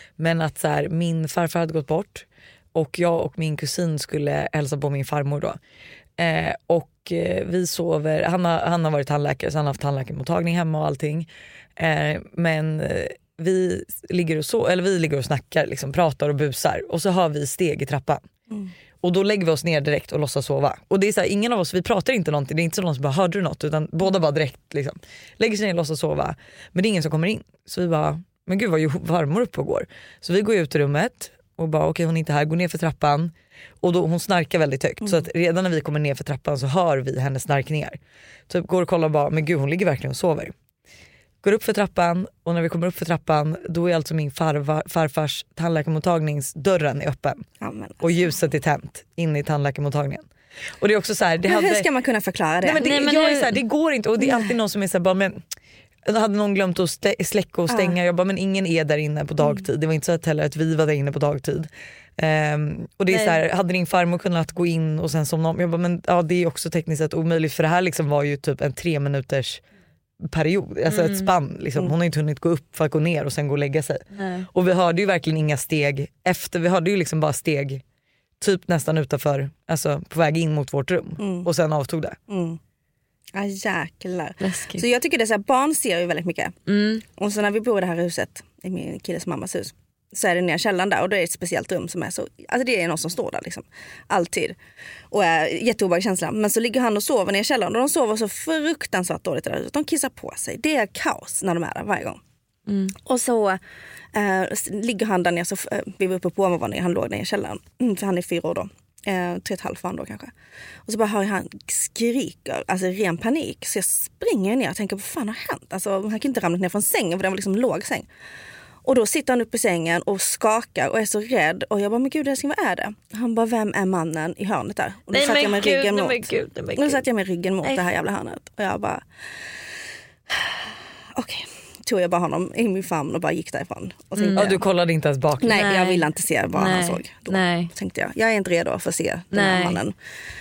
Men att så här, min farfar hade gått bort och jag och min kusin skulle hälsa på min farmor då. Eh, och eh, vi sover, han har, han har varit tandläkare så han har haft tandläkarmottagning hemma och allting. Eh, men eh, vi ligger och, så, eller vi ligger och snackar, liksom, pratar och busar och så har vi steg i trappan. Och då lägger vi oss ner direkt och låtsas sova. Och det är så här, ingen av oss, vi pratar inte någonting, det är inte så någon som bara hörde du något utan båda bara direkt liksom, lägger sig ner och låtsas sova. Men det är ingen som kommer in. Så vi bara, men gud vad ju farmor uppe och går. Så vi går ut i rummet och bara okej hon är inte här, går ner för trappan. Och då, hon snarkar väldigt högt så att redan när vi kommer ner för trappan så hör vi hennes snarkningar. Typ går och kollar och bara, men gud hon ligger verkligen och sover. Går upp för trappan och när vi kommer upp för trappan då är alltså min farfar, farfars tandläkarmottagningsdörren är öppen Ja, men. och ljuset är tänt inne i tandläkarmottagningen. Och det är också så här, det Men hade... hur ska man kunna förklara det? Nej, men det, Nej, men jag är så här, det går inte och det är alltid någon som är så här, bara, men hade någon glömt att stä- släcka och stänga? Jag bara, men ingen är där inne på dagtid. Det var inte så att heller att vi var där inne på dagtid. Ehm, och det är Nej. så här, hade din farmor kunnat gå in och sen somna om? Jag bara, men ja, det är också tekniskt sett omöjligt för det här liksom var ju typ en tre minuters period, alltså ett spann. Liksom. Hon har inte hunnit gå upp för att gå ner och sen gå och lägga sig. Nej. Och vi hörde ju verkligen inga steg efter, vi hörde ju liksom bara steg typ nästan utanför, alltså på väg in mot vårt rum. Och sen avtog det. Mm. Ja jäklar. Läskigt. Så jag tycker det är så här, barn ser ju väldigt mycket. Mm. Och så när vi bor i det här huset, i min killes mammas hus, så är det nere i källaren där och det är ett speciellt rum som är så, alltså det är någon som står där liksom. Alltid. Och är jätteobehaglig känsla. Men så ligger han och sover nere i källaren och de sover så fruktansvärt dåligt där. De kissar på sig. Det är kaos när de är där varje gång. Och så eh, ligger han där nere, så, eh, vi var uppe på ovanvåningen, han låg nere i källaren. Mm, för han är fyra år då. Eh, tre och ett halvt var han då kanske. Och så bara hör jag han skriker, alltså ren panik. Så jag springer ner och tänker, vad fan har hänt? Alltså, han kan inte ramla ner från sängen för den var liksom låg säng. Och då sitter han uppe i sängen och skakar och är så rädd. Och jag bara, men gud älskling vad är det? Han bara, vem är mannen i hörnet där? Och då Nej satt jag men med gud, ryggen nej mot. men gud, nej men då satt jag med ryggen mot Nej. det här jävla hörnet. Och jag bara, okej. Tog jag bara honom i min famn och bara gick därifrån. Och tänkte, Ja, du kollade inte ens bak? Nej, Nej. jag ville inte se vad han Nej. såg. Då, Nej. tänkte jag. Jag är inte redo för att se den här Nej. mannen.